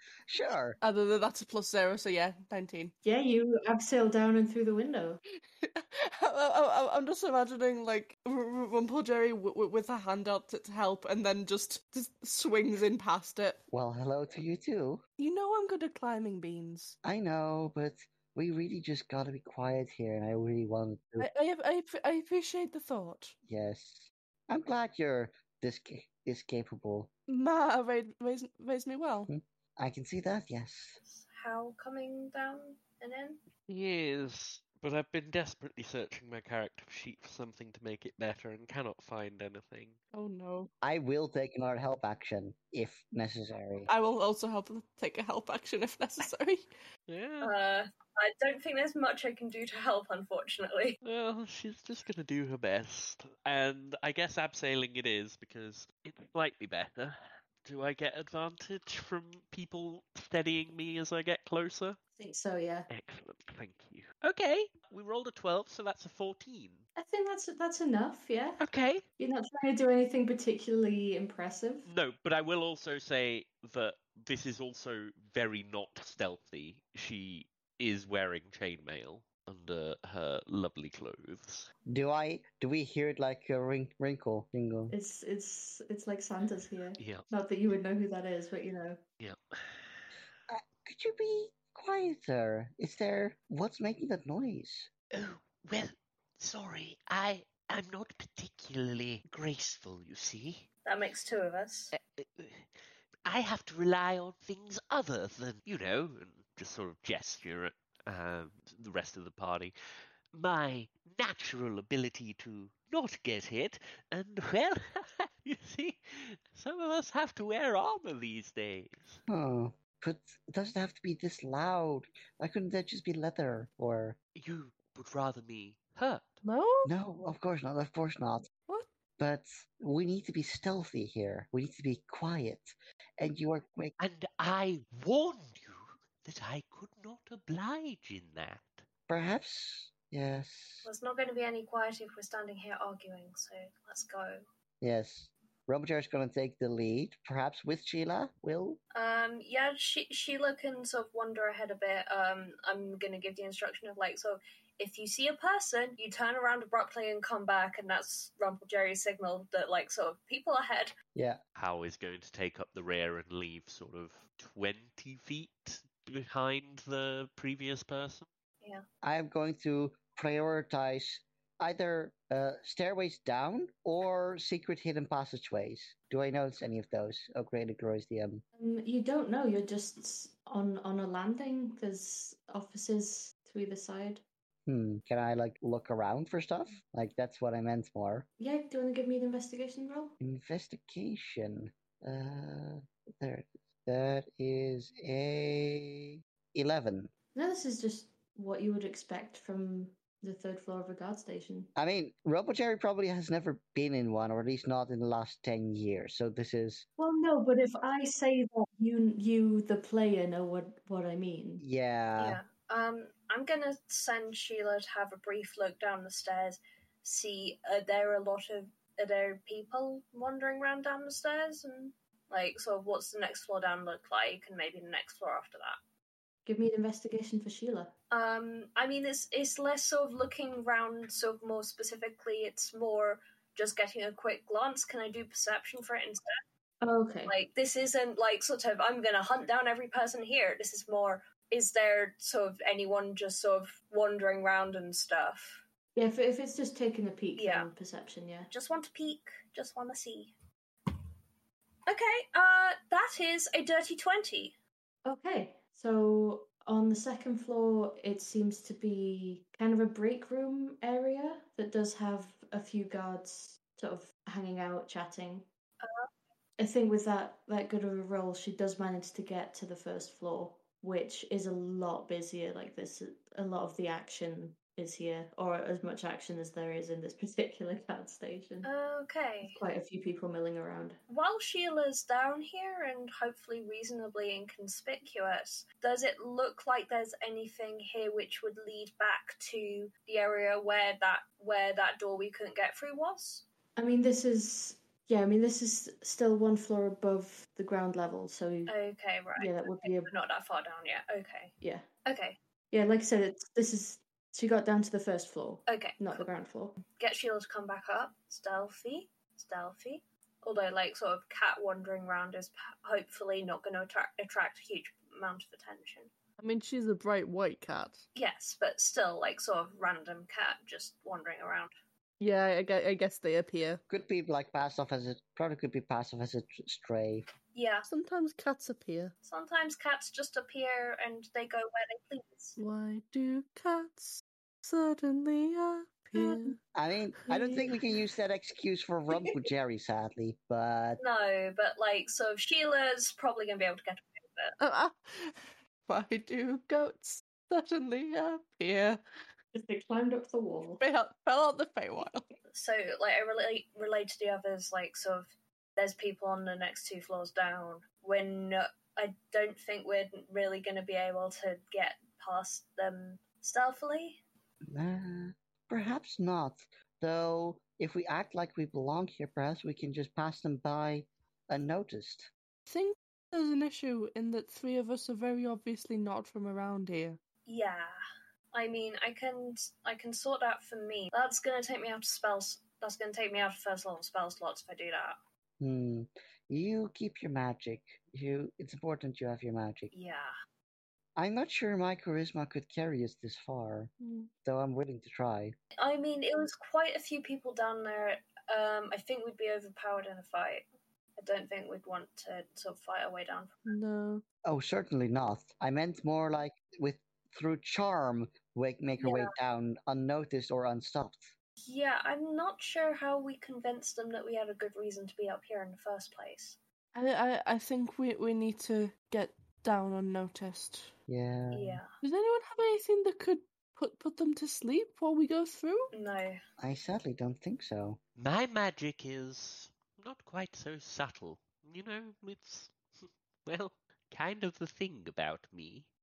Sure. Other than that's a plus zero, so yeah, 19. Yeah, you abseil down and through the window. I, I, I'm just imagining like R- R- Rumple Jerry w- w- with her hand out to, to help, and then just, just swings in past it. Well, hello to you too. You know I'm good at climbing beans. I know, but we really just gotta be quiet here, and I really wanted to. I I, I, app- I appreciate the thought. Yes. I'm glad you're this, ca- this capable. Ma raised raised, raised me well. I can see that, yes. How coming down and in? Yes, but I've been desperately searching my character sheet for something to make it better and cannot find anything. Oh no! I will take another help action if necessary. I will also help take a help action if necessary. Yeah. Uh, I don't think there's much I can do to help, unfortunately. Well, she's just gonna do her best, and I guess abseiling it is because it's slightly better. Do I get advantage from people steadying me as I get closer? I think so, yeah. Excellent, thank you. Okay, we rolled a 12, so that's a 14. I think that's that's enough, yeah. Okay. You're not trying to do anything particularly impressive. No, but I will also say that this is also very not stealthy. She is wearing chainmail under her lovely clothes. Do I? Do we hear it like a wrin- wrinkle? Jingle. It's it's it's like Santa's here. Yeah, Not that you would know who that is, but you know. yeah. Could you be quieter? Is there? What's making that noise? Oh, well, sorry. I I'm not particularly graceful, you see. That makes two of us. I have to rely on things other than, you know, and just sort of gesture at um, the rest of the party. My natural ability to not get hit, and well, you see, some of us have to wear armor these days. Oh, but it doesn't have to be this loud. Why couldn't that just be leather? Or You would rather me hurt. No? no, of course not. Of course not. What? But we need to be stealthy here. We need to be quiet. And you are quick. And I warned you that I could not oblige in that. Perhaps. Yes. There's not going to be any quiet if we're standing here arguing, so let's go. Yes. Robotar is going to take the lead, perhaps with Sheila. Will Um, yeah, she, Sheila can sort of wander ahead a bit. Um, I'm going to give the instruction of like, sort of, if you see a person, you turn around abruptly and come back, and that's Rumple Jerry's signal that like, sort of, people ahead. yeah. How is going to take up the rear and leave sort of 20 feet behind the previous person. I am going to prioritize either uh, stairways down or secret hidden passageways. Do I notice any of those? Oh, great, glorious DM. Um, you don't know. You're just on on a landing. There's offices to either side. Hmm. Can I like look around for stuff? Like that's what I meant more. Yeah. Do you want to give me an investigation roll? Investigation. Uh, there. That is a eleven. No, this is just what you would expect from the third floor of a guard station. I mean, Robo Jerry probably has never been in one, or at least not in the last ten years. So this is Well, no, but if I say that, you you the player know what what I mean. yeah. yeah. Um, I'm going to send Sheila to have a brief look down the stairs, see are there a lot of are there people wandering around down the stairs, and like, sort of, what's the next floor down look like, and maybe the next floor after that. Give me an investigation for Sheila. Um, I mean, it's it's less sort of looking round, sort of more specifically. It's more just getting a quick glance. Can I do perception for it instead? Okay. Like, this isn't like sort of I'm going to hunt down every person here. This is more. Is there sort of anyone just sort of wandering around and stuff? Yeah, if, if it's just taking a peek Yeah. on perception, yeah. Just want to peek. Just want to see. Okay, uh, that is a dirty twenty. Okay. So on the second floor, it seems to be kind of a break room area that does have a few guards sort of hanging out, chatting. I think with that that good of a roll, she does manage to get to the first floor, which is a lot busier. Like this, a lot of the action is here, or as much action as there is in this particular guard station. Okay. Quite a few people milling around. While Sheila's down here and hopefully reasonably inconspicuous, does it look like there's anything here which would lead back to the area where that where that door we couldn't get through was? I mean, this is Yeah, I mean, this is still one floor above the ground level, so Okay, Oh, right. yeah, that would Okay, be a we're not that far down yet. Okay. yeah, Okay. yeah. Like I said, it's, this is she got down to the first floor, Okay. not the ground floor. Get Sheila to come back up. Stealthy. Stealthy. Although, like, sort of cat wandering around is p- hopefully not going to attract, attract a huge amount of attention. I mean, she's a bright white cat. Yes, but still, like, sort of random cat just wandering around. Yeah, I guess, I guess they appear. Could be like passed off as a probably could be passed off as a tr- stray. Yeah. Sometimes cats appear. Sometimes cats just appear and they go where they please. Why do cats suddenly appear? I mean, I don't think we can use that excuse for Rumble Jerry, sadly, but No, but like, sort of, Sheila's probably going to be able to get away with it. Oh, ah. Why do goats suddenly appear? If they climbed up the wall, Fell out, fell out the Feywild. so like I relate relate to the others like sort of there's people on the next two floors down when I don't think we're really going to be able to get past them stealthily. uh, perhaps not. Though, if we act like we belong here, perhaps we can just pass them by unnoticed. I think there's an issue in that three of us are very obviously not from around here. Yeah. I mean, I can I can sort that for me. That's going to take me out of spells. That's going to take me out of first level spell slots if I do that. Hmm. You keep your magic. You. It's important you have your magic. Yeah. I'm not sure my charisma could carry us this far, though I'm willing to try. I mean, it was quite a few people down there. Um, I think we'd be overpowered in a fight. I don't think we'd want to sort of fight our way down. No. Oh, certainly not. I meant more like with through charm, wake, make her way down unnoticed or unstopped. Yeah, I'm not sure how we convinced them that we had a good reason to be up here in the first place. I, I, I think we, we need to get down unnoticed. Yeah. Yeah, Does anyone have anything that could put, put them to sleep while we go through? no. I sadly don't think so. My magic is not quite so subtle. You know, it's, well, kind of the thing about me.